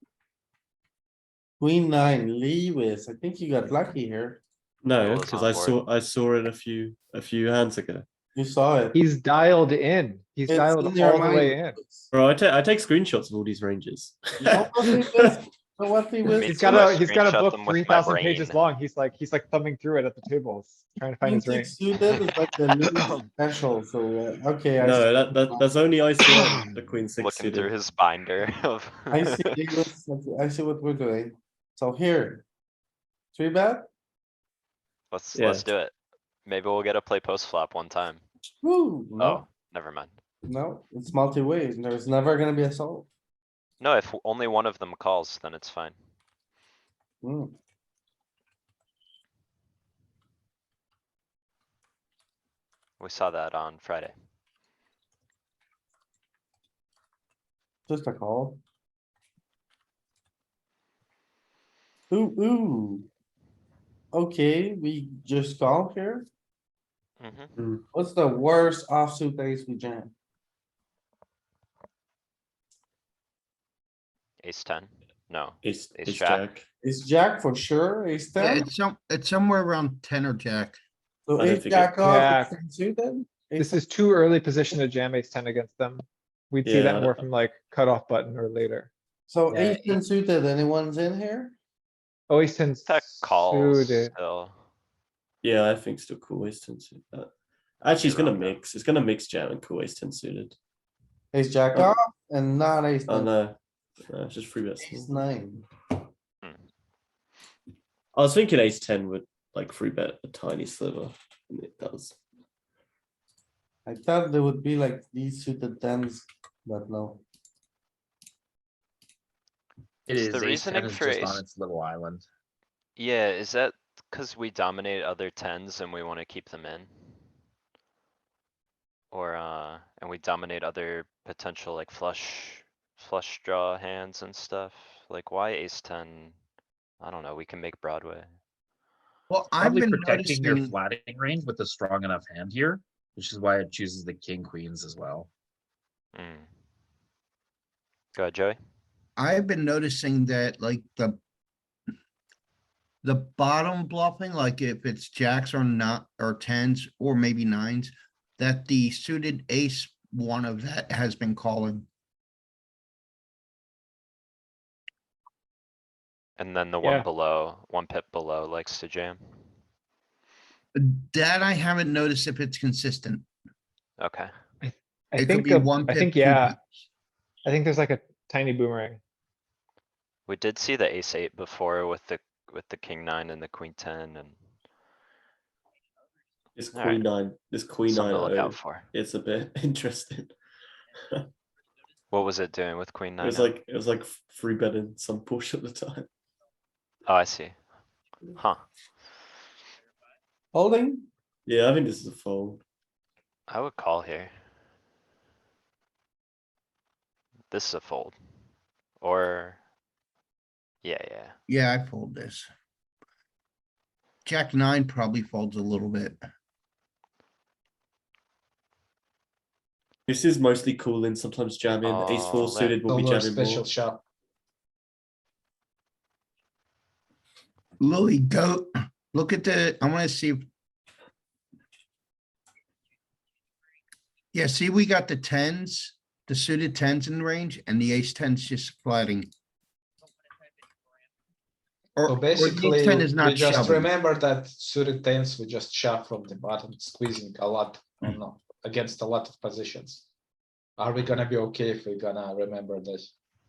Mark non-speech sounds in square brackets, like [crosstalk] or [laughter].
Queen nine, Lewis. I think you got lucky here. No, was because on I board. saw, I saw it a few, a few hands ago. You saw it. He's dialed in. He's It's dialed in your all the way in. mind. Bro, I take, I take screenshots of all these ranges. What was [laughs] Lewis? So what [laughs] Lewis? Me He's too, got I a, he's got a screenshot book them with three my thousand pages brain. long. He's like, he's like thumbing through it at the tables, trying to find his Queen ring. six suited is like [laughs] the Lewis special, so, uh, okay, I No, see, that, that, that's only [clears throat] ICM, the queen six Looking through suited. his binder [laughs] of. I see, Lewis, I see what we're doing. So here. Three bet, [laughs] Let's, Yeah. let's do it. Maybe we'll get a play post flop one time. woo, Oh, no, never mind. no, it's multi-way, there's never gonna be a solve. No, if only one of them calls, then it's fine. Hmm. We saw that on Friday. Just a call. Ooh, ooh. Okay, we just call here. hmm What's the worst offsuit ace we jam? Ace ten? No. Ace, Ace ace jack. jack. Is jack for sure, ace Yeah, ten? It's some, it's somewhere around ten or jack. So I don't ace think it- jack off, Jack. ace ten suited? This is too early position to jam ace ten against them. We'd see Yeah. that more from like cutoff button or later. So Yeah. ace ten suited, anyone's in here? Oh, ace ten That calls suited. still. Yeah, I think still cool ace ten suited. Uh, Actually, it's You're gonna wrong, though. mix, it's gonna mix jam and cool ace ten suited. Ace jack Oh. off and not ace Oh ten, no, no, it's just three bets. ace nine. I was thinking ace ten would like three bet a tiny sliver, and it does. I thought there would be like these suited tens, but no. It It's is. the ace reasoning ten is for just ace- on its little island. Yeah, is that cuz we dominate other tens and we wanna keep them in? Or, uh, and we dominate other potential like flush, flush draw hands and stuff? Like why ace ten? I don't know, we can make Broadway. Well, I've Probably been protecting your noticing, flattening range with a strong enough hand here, which is why it chooses the king queens as well. Mm. Go ahead, Joey. I've been noticing that like the the bottom bluffing, like if it's jacks or not, or tens, or maybe nines, that the suited ace, one of that has been calling. And then the one Yeah. below, one pip below likes to jam. That I haven't noticed if it's consistent. Okay, I It could think, be a- one I pip, think, two yeah, pips. I think there's like a tiny boomerang. we did see the ace eight before with the, with the king nine and the queen ten and This All right. queen nine, this queen something nine, to look oh, out for. it's a bit [laughs] interesting. What was it doing with queen It nine? was up? like, it was like three betting some push at the time. [laughs] Oh, I see. Huh, Holding? Yeah, I think this is a fold. I would call here. This is a fold. Or, yeah, yeah, Yeah, I fold this. Jack nine probably folds a little bit. This is mostly cooling, sometimes jamming. Ace Oh, four that- suited will be Although a jamming special more. shot. Louis, go, look at the, I wanna see. if- Yeah, see, we got the tens, the suited tens in range and the ace tens just flatting. Or, So or the ace basically, ten is we not just shoving. remember that suited tens, we just shove from the bottom, squeezing a lot, or Mm. no, against a lot of positions. Are we gonna be okay if we're gonna remember this?